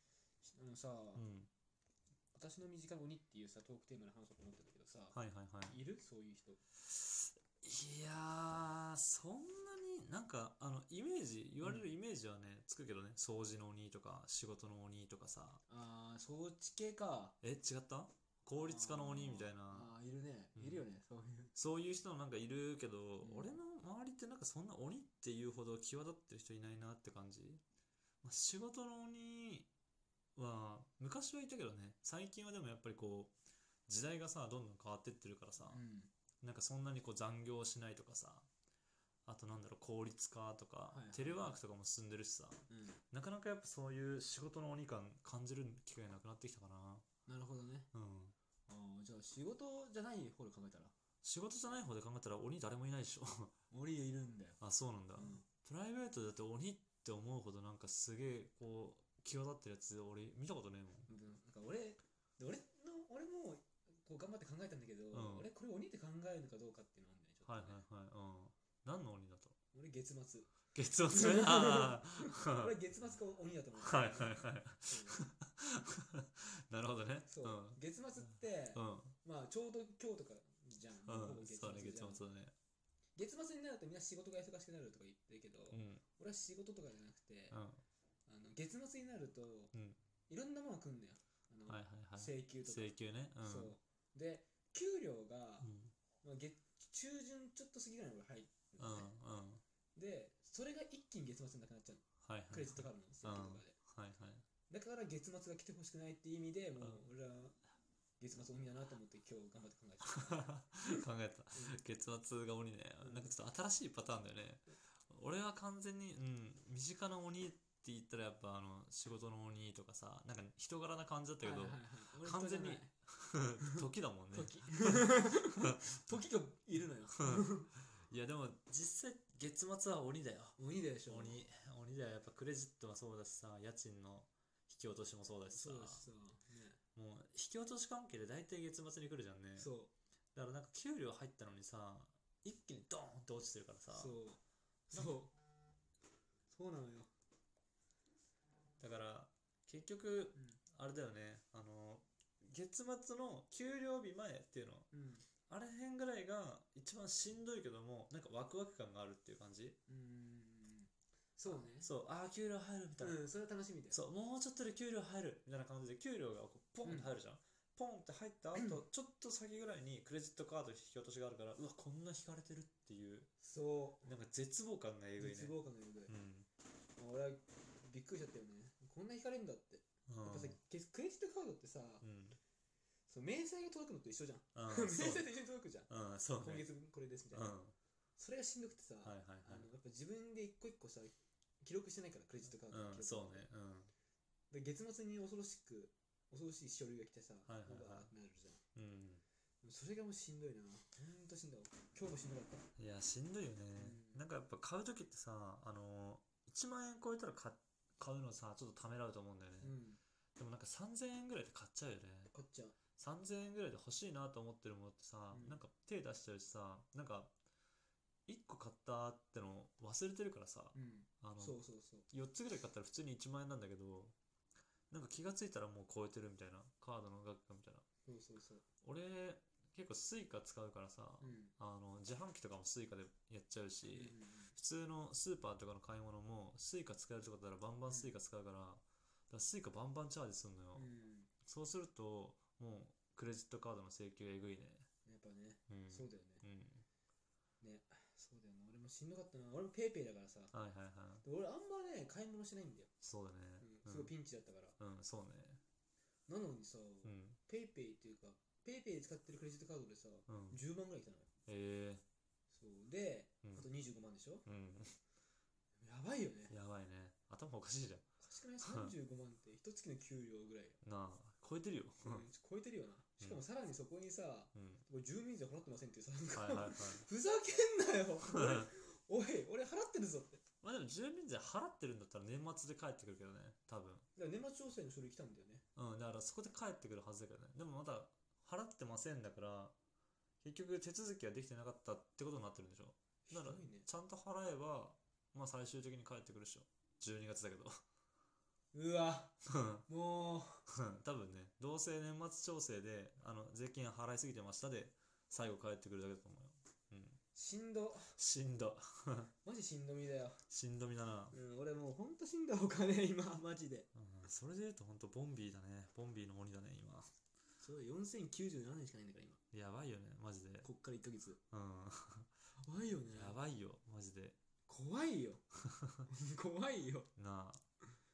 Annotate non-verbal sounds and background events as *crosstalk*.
あのさ、うん。私の身近に鬼っていうさ、トークテーマで話そうと思ったんだけどさ、はいはいはい。いるそういう人。いやー、そんなになんかあのイメージ、言われるイメージはね、つくけどね、掃除の鬼とか仕事の鬼とかさ、あー、そっち系か。え、違った効率化の鬼みたいな、あー、いるね。うんいるよね、そういう。そういう人もなんかいるけど、ん俺の周りってなんかそんな鬼っていうほど際立ってる人いないなって感じ。まあ、仕事の鬼は、昔はいたけどね、最近はでもやっぱりこう、時代がさ、どんどん変わってってるからさ、うん。なんかそんなにこう残業しないとかさ、あとなんだろう、効率化とかいはいはい、テレワークとかも進んでるしさ、うん。なかなかやっぱそういう仕事の鬼感感じる機会なくなってきたかな。なるほどね。うん。あーじゃあ仕事じゃない方で考えたら。仕事じゃない方で考えたら鬼誰もいないでしょ鬼いるんだよ。あそうなんだ、うん。プライベートでだって鬼って思うほどなんかすげえこう際立ってるやつ俺見たことねえもんでもなんか俺、で俺の、俺も、こう頑張って考えたんだけど、うん俺これ鬼って考えるのかどうかっていうのあはいるんだよね、はいはいうん何の *laughs* 鬼だちとょっとね。俺月末。月末ねああ俺月末か鬼だと思う。はいはいはいそうなるほどねそう、月末って、うんうんまあちょうど今日とかじゃん、ほぼうん月そう末ねじゃ月ん月末末だねになるとみんな仕事が忙しくなるとか言ってるけど、うん俺は仕事とかじゃなくて、うあんの月末になると、うんいろんなものが来んだよあの、はいはいはい請求とか、請求ねうんそうで給料が、うんまあ、月中旬ちょっと過ぎぐらいに俺入るうのんうんね、でそれが一気に月末になくなっちゃうはいはクいレジットカードの請求とかで、はいはいだから月末が来てほしくないって意味でもうう俺は月末鬼だなと思って今日頑張って考えて *laughs* た考えたうん月末が鬼ねうんなんかちょっと新しいパターンだよね俺は完全にうん身近な鬼って言ったらやっぱあの仕事の鬼とかさなんか人柄な感じだったけど、はいはいはい完全に *laughs* 時だもんね時 *laughs* 時がいるのよいやでも実際月末は鬼だよ鬼でしょ鬼鬼だよやっぱクレジットもそうだしさ家賃の引き落としもそうだしさそうだしさ、もう引き落とし関係で大体月末に来るじゃんねね、そうだからなんか給料入ったのにさ一気にドーンって落ちてるからさそうそうそうなのよ、だから結局うんあれだよねあの月末の給料日前っていうのうんあれへんぐらいが一番しんどいけどもなんかワクワク感があるっていう感じうんそうねそうああ給料入るみたいな、うんそれは楽しみだよそうもうちょっとで給料入るみたいな感じで給料がこうポンって入るじゃん、ポンって入った後、ちょっと先ぐらいにクレジットカード引き落としがあるからうわこんな引かれてるっていうそなんか絶望感がえうぐいね絶望感がえぐいうん俺はびっくりしちゃったよねこんな引かれるんだって、うんやっぱさけクレジットカードってさ、うんそう明細が届くのと一緒じゃんあ明ーそう細と一緒に届くじゃんうんそ *laughs* う今ね月これですみたういな、んはそれがしんどくてさ、いはいあはいのやっぱ自分で一個一個さ記録してないからクレジットカードの記録うんそうねうでん月末に恐ろしく恐ろしい書類が来てさ、はいはいはいうわーってなるじゃんうんでもそれがもうしんどいなほんとしんどい今日もしんどかったいや、しんどいよね。うんなんかやっぱ買うときってさ、あの1万円超えたら買買うのさ、ちょっとためらうと思うんだよね。うんでもなんか3000円ぐらいで買っちゃうよね。こっちゃう3000円ぐらいで欲しいなと思ってるものってさ、うんなんか手出しちゃうしさ、なんか1個買ったっての忘れてるからさ、うんあのそうそうそう4つぐらい買ったら普通に1万円なんだけど、なんか気がついたらもう超えてるみたいな、カードの額がみたいな。そうそうそう俺、結構スイカ使うからさ、うんあの自販機とかもスイカでやっちゃうし、うんうん普通のスーパーとかの買い物もスイカ使えるとこだったらバンバンスイカ使うから,、だからスイカバンバンチャージするのよ、うんそうするともうクレジットカードの請求えぐいねやっぱね、うんそうだよねうんねそうだよな俺もしんどかったな俺もペイペイだからさはいはいはいで俺あんまね買い物しないんだよ、そうだねうん、すごいピンチだったから、うん、うん、そうねなのにさ、うんペイペイっていうかペイペイで使ってるクレジットカードでさうん10万ぐらい来たのよえそうで、うんあと25万でしょえうんやばいよねやばいね頭おかしいじゃんおかしくない35万って一月の給料ぐらいよ、なあ超えてるようん超えてるよなしかもさらにそこにさ、うんこれ住民税払ってませんっていうさなんかは *laughs* い *laughs* はいはいふざけんなよおい俺払ってるぞってまあでも住民税払ってるんだったら年末で帰ってくるけどね多分だから年末調整の書類来たんだよねうん、だからそこで帰ってくるはずだけどね。でもまた、払ってませんだから、結局手続きができてなかったってことになってるんでしょひどだいからねちゃんと払えば、まあ、最終的に返ってくるでしょ12月だけど *laughs* うわもう多分ねどうせ年末調整であの税金払いすぎてましたで最後返ってくるだけだと思うよ、うん、しんどしんどマジしんどみだよ、しんどみだな、うん、俺もうほんとしんどいお金今マジでうん、それで言うと本当ボンビーだねボンビーの鬼だね今そう4097円しかないんだから今やばいよねマジでこっから1ヶ月うんやばいよねやばいよマジで怖いよ *laughs* 怖いよなあ